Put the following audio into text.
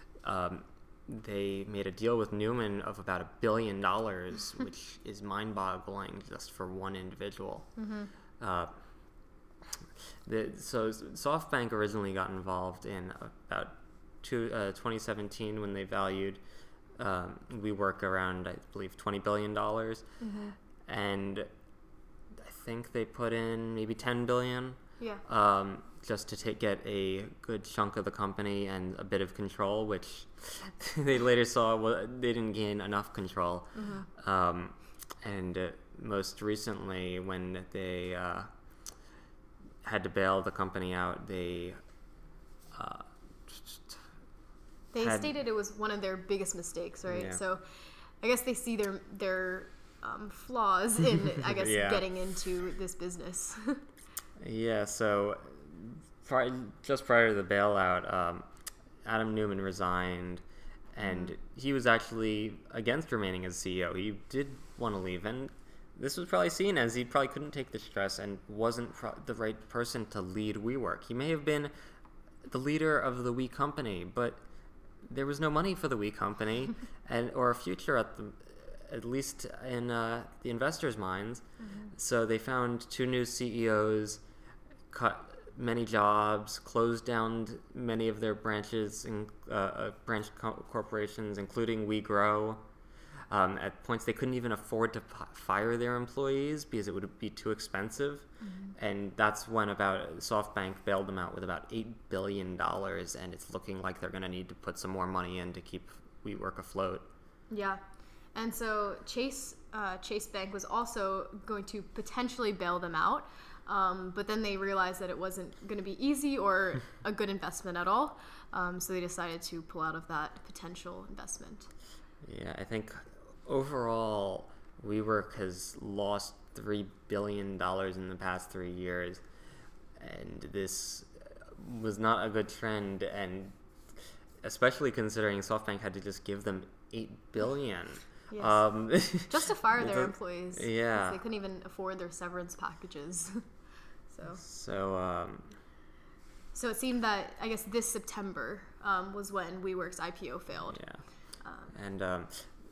Um, they made a deal with Neumann of about a billion dollars, which is mind-boggling just for one individual. Uh, the, so SoftBank originally got involved in about two, uh, 2017 when they valued um, WeWork around, I believe, 20 billion dollars, and I think they put in maybe 10 billion Yeah. um, just to take, get a good chunk of the company and a bit of control, which they later saw wa they didn't gain enough control. Um, and uh, most recently, when they uh, had to bail the company out, they uh, They had- stated it was one of their biggest mistakes, right? Yeah. So, I guess they see their their um, flaws in, I guess, Yeah. getting into this business. Yeah, so pri- just prior to the bailout, um, Adam Neumann resigned, and he was actually against remaining as CEO. He did want to leave, and this was probably seen as he probably couldn't take the stress and wasn't pro- the right person to lead WeWork. He may have been the leader of the We company, but there was no money for the We company, and or a future at the at least in uh, the investors' minds. So they found two new CEOs, cut many jobs, closed down many of their branches and uh, uh, branch co- corporations, including WeGrow. Um, at points, they couldn't even afford to p- fire their employees because it would be too expensive, and that's when about SoftBank bailed them out with about eight billion dollars, and it's looking like they're going to need to put some more money in to keep WeWork afloat. yeah, and so Chase uh, Chase Bank was also going to potentially bail them out, um, but then they realized that it wasn't going to be easy or a good investment at all. Um, so they decided to pull out of that potential investment. Yeah, I think overall, WeWork has lost three billion dollars in the past three years, and this was not a good trend. And especially considering SoftBank had to just give them eight billion. Yes. Um, Just to fire their the- employees. yeah. They couldn't even afford their severance packages. so. So um, So it seemed that I guess this September um, was when WeWork's IPO failed. yeah, and um,